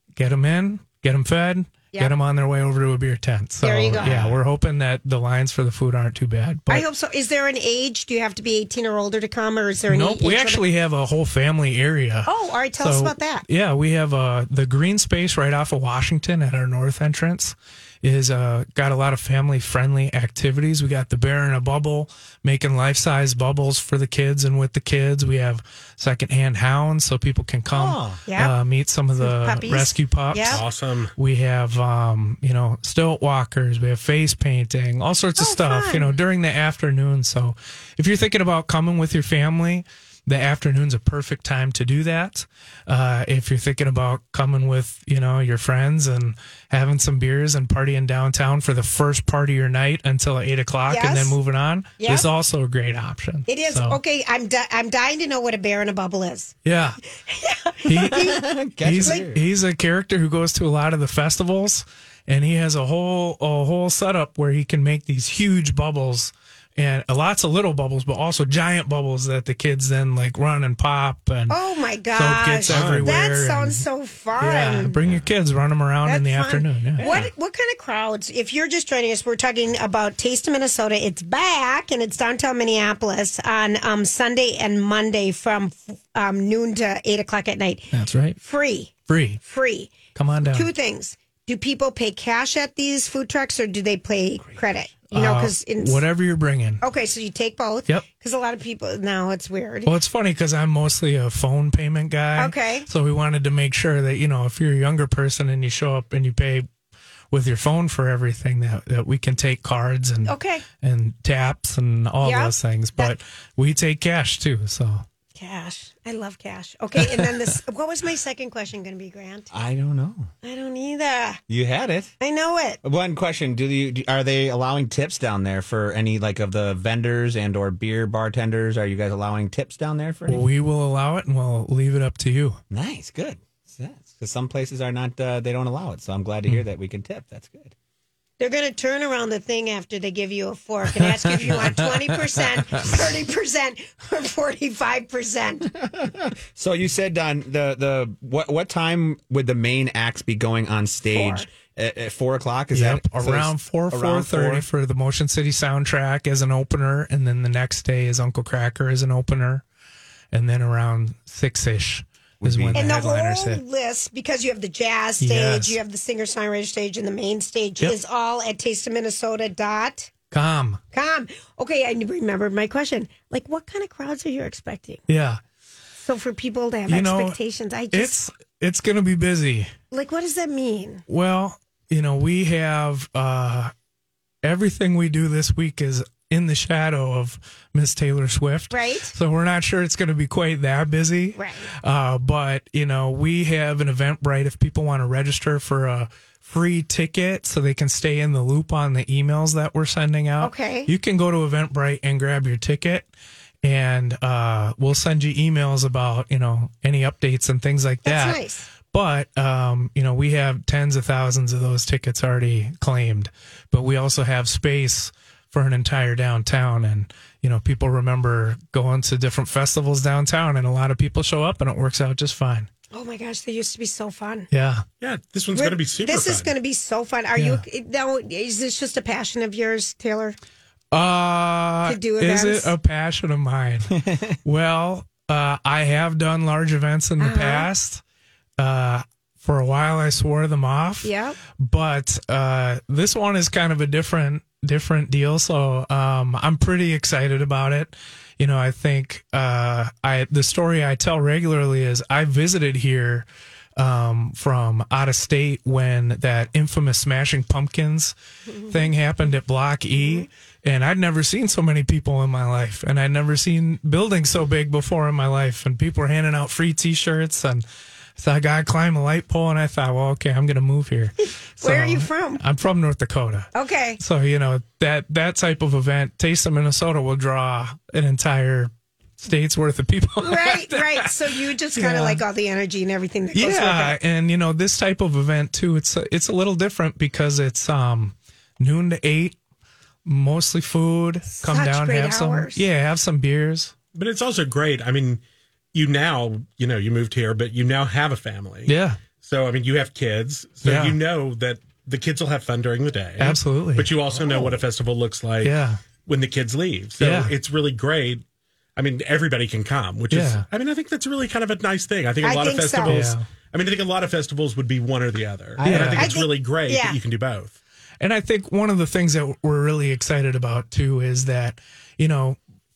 get them in, get them fed. Yeah. Get them on their way over to a beer tent. So There you go. yeah, we're hoping that the lines for the food aren't too bad. I hope so. Is there an age? Do you have to be 18 or older to come, or is there an Nope, age? we limit? actually have a whole family area. Oh, all right. Tell us about that. Yeah, we have uh, the green space right off of Washington at our north entrance is uh, got a lot of family friendly activities. We got the bear in a bubble, making life size bubbles for the kids and with the kids. We have secondhand hounds so people can come Oh, yeah. uh, meet some of the Puppies. rescue pups. Yeah. Awesome. We have um, you know stilt walkers. We have face painting, all sorts Oh, of stuff. You know during the afternoon. So if you're thinking about coming with your family, the afternoon's a perfect time to do that. Uh, if you're thinking about coming with you know your friends and having some beers and partying downtown for the first part of your night until eight o'clock and then Yes. moving on, Yeah. is also a great option. It is So, okay. I'm di- I'm dying to know what a bear in a bubble is. Yeah. He- Catch he's, it. he's a character who goes to a lot of the festivals and he has a whole a whole setup where he can make these huge bubbles and uh, lots of little bubbles, but also giant bubbles that the kids then like run and pop and Oh my soap gosh. gets everywhere. That and- sounds so fun. Yeah, bring your kids, run them around in the That's fun. afternoon. Yeah. What what kind of crowds? If you're just joining us, we're talking about Taste of Minnesota. It's back and it's downtown Minneapolis on um, Sunday and Monday from um, noon to eight o'clock at night. That's right. Free, Free. free. Come on down. Two things: Do people pay cash at these food trucks, or do they pay credit? You know, Uh, because whatever you're bringing. Okay, so you take both. Yep. Because a lot of people now it's weird. Well, it's funny because I'm mostly a phone payment guy. Okay. So we wanted to make sure that, you know, if you're a younger person and you show up and you pay with your phone for everything, that, that we can take cards and Okay. and taps and all Yeah. those things. But we take cash too. So Cash. I love cash. Okay, and then this. what was my second question going to be, Grant? I don't know. I don't either. You had it. I know it. One question: Do you do, are they allowing tips down there for any like of the vendors and or beer bartenders? Are you guys allowing tips down there for? Any? we will allow it and we'll leave it up to you. nice, good. Because some places are not, uh, they don't allow it. So I'm glad to hear Hmm. that we can tip. That's good. They're going to turn around the thing after they give you a fork and ask if you want 20%, 30%, or 45%. So you said, Don, the the what what time would the main acts be going on stage? At, at four o'clock? Is yep. that so around it's four four around thirty for the Motion City soundtrack as an opener, and then the next day is Uncle Cracker as an opener, and then around six ish is when the and the headliners whole hit. list, because you have the jazz stage, Yes. you have the singer songwriter stage, and the main stage, Yep. is all at tasteofminnesota.com. Come. Okay, I remembered my question. Like, what kind of crowds are you expecting? Yeah. So, for people to have You know, expectations, I just, It's it's gonna be busy. like, what does that mean? Well, you know, we have uh everything we do this week is in the shadow of Miss Taylor Swift. Right. So we're not sure it's going to be quite that busy. Right. Uh, but, you know, we have an event, right? If people want to register for a free ticket so they can stay in the loop on the emails that we're sending out. Okay. You can go to Eventbrite and grab your ticket and uh, we'll send you emails about, you know, any updates and things like That's that. nice. But um, you know, we have tens of thousands of those tickets already claimed, but we also have space for an entire downtown and you know people remember going to different festivals downtown and a lot of people show up and it works out just fine Oh my gosh, they used to be so fun. yeah yeah this one's We're- going to be super This is fun. going to be so fun. Are you now? Is this just a passion of yours, Taylor? Uh, To do is events? it a passion of mine? well, uh, I have done large events in the Uh-huh. past. Uh, for a while, I swore them off. Yep. But uh, this one is kind of a different different deal. So um, I'm pretty excited about it. You know, I think uh, I the story I tell regularly is I visited here um, from out of state when that infamous Smashing Pumpkins thing happened at Block E. And I'd never seen so many people in my life. And I'd never seen buildings so big before in my life. And people were handing out free t shirts. And so I got to climb a light pole. And I thought, well, okay, I'm going to move here. Where are So you from? I'm from North Dakota. Okay. So, you know, that, that type of event, Taste of Minnesota, will draw an entire state's worth of people. Right, right. So you just kind of Yeah. like all the energy and everything that goes with yeah it. and you know this type of event too it's a, it's a little different because it's um noon to eight mostly food come Such down great have hours. some yeah have some beers But it's also great. I mean, you now, you know, you moved here, but you now have a family. Yeah. So, I mean, you have kids. So Yeah. you know that the kids will have fun during the day. Absolutely. But you also know what a festival looks like Yeah. when the kids leave. So Yeah. it's really great. I mean, everybody can come, which is, Yeah. I mean, I think that's really kind of a nice thing. I think a I lot of think so. festivals, Yeah. I mean, I think a lot of festivals would be one or the other. And I Yeah. think I it's think- really great yeah. that you can do both. and i think one of the things that we're really excited about too is that you know